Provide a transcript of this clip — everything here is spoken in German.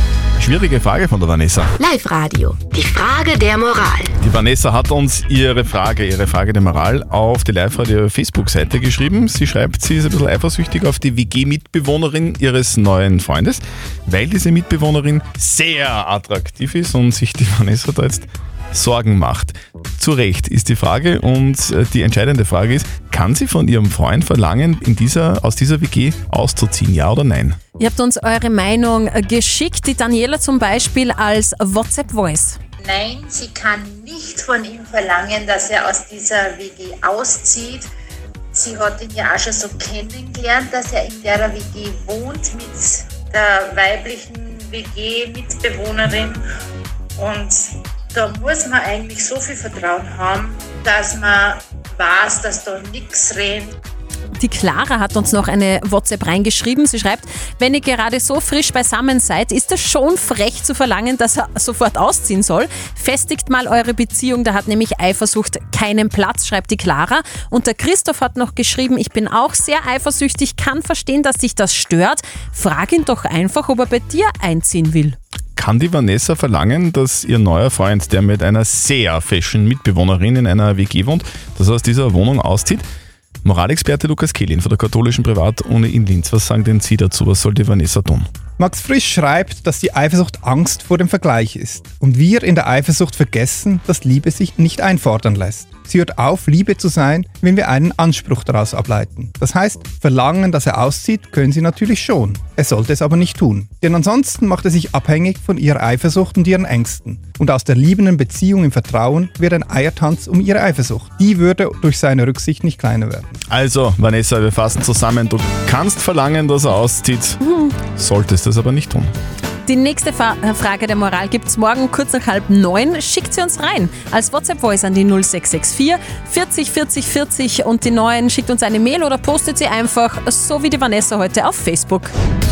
Schwierige Frage von der Vanessa. Live-Radio. Die Frage der Moral. Die Vanessa hat uns ihre Frage, ihre Frage der Moral auf die Live-Radio Facebook-Seite geschrieben. Sie schreibt, sie ist ein bisschen eifersüchtig auf die WG-Mitbewohnerin ihres neuen Freundes, weil diese Mitbewohnerin sehr attraktiv ist und sich die Vanessa da jetzt Sorgen macht. Zu Recht ist die Frage und äh, die entscheidende Frage ist, kann sie von ihrem Freund verlangen, in dieser, aus dieser WG auszuziehen, ja oder nein? Ihr habt uns eure Meinung äh, geschickt, die Daniela zum Beispiel als WhatsApp-Voice. Nein, sie kann nicht von ihm verlangen, dass er aus dieser WG auszieht. Sie hat ihn ja auch schon so kennengelernt, dass er in der WG wohnt mit der weiblichen WG-Mitbewohnerin. Und da muss man eigentlich so viel Vertrauen haben, dass man weiß, dass da nichts rennt. Die Clara hat uns noch eine WhatsApp reingeschrieben. Sie schreibt, wenn ihr gerade so frisch beisammen seid, ist es schon frech zu verlangen, dass er sofort ausziehen soll. Festigt mal eure Beziehung, da hat nämlich Eifersucht keinen Platz, schreibt die Clara. Und der Christoph hat noch geschrieben, ich bin auch sehr eifersüchtig, kann verstehen, dass sich das stört. Frag ihn doch einfach, ob er bei dir einziehen will. Kann die Vanessa verlangen, dass ihr neuer Freund, der mit einer sehr fashion Mitbewohnerin in einer WG wohnt, dass er aus dieser Wohnung auszieht? Moralexperte Lukas Kehlin von der katholischen Privatuni in Linz. Was sagen denn Sie dazu? Was soll die Vanessa tun? Max Frisch schreibt, dass die Eifersucht Angst vor dem Vergleich ist und wir in der Eifersucht vergessen, dass Liebe sich nicht einfordern lässt. Sie hört auf, Liebe zu sein, wenn wir einen Anspruch daraus ableiten. Das heißt, verlangen, dass er auszieht, können sie natürlich schon. Er sollte es aber nicht tun. Denn ansonsten macht er sich abhängig von ihrer Eifersucht und ihren Ängsten. Und aus der liebenden Beziehung im Vertrauen wird ein Eiertanz um ihre Eifersucht. Die würde durch seine Rücksicht nicht kleiner werden. Also, Vanessa, wir fassen zusammen. Du kannst verlangen, dass er auszieht, solltest es aber nicht tun. Die nächste Fa äh, Frage der Moral gibt es morgen kurz nach halb neun. Schickt sie uns rein als WhatsApp-Voice an die 0664 40 40 40 und die neuen schickt uns eine Mail oder postet sie einfach, so wie die Vanessa heute auf Facebook.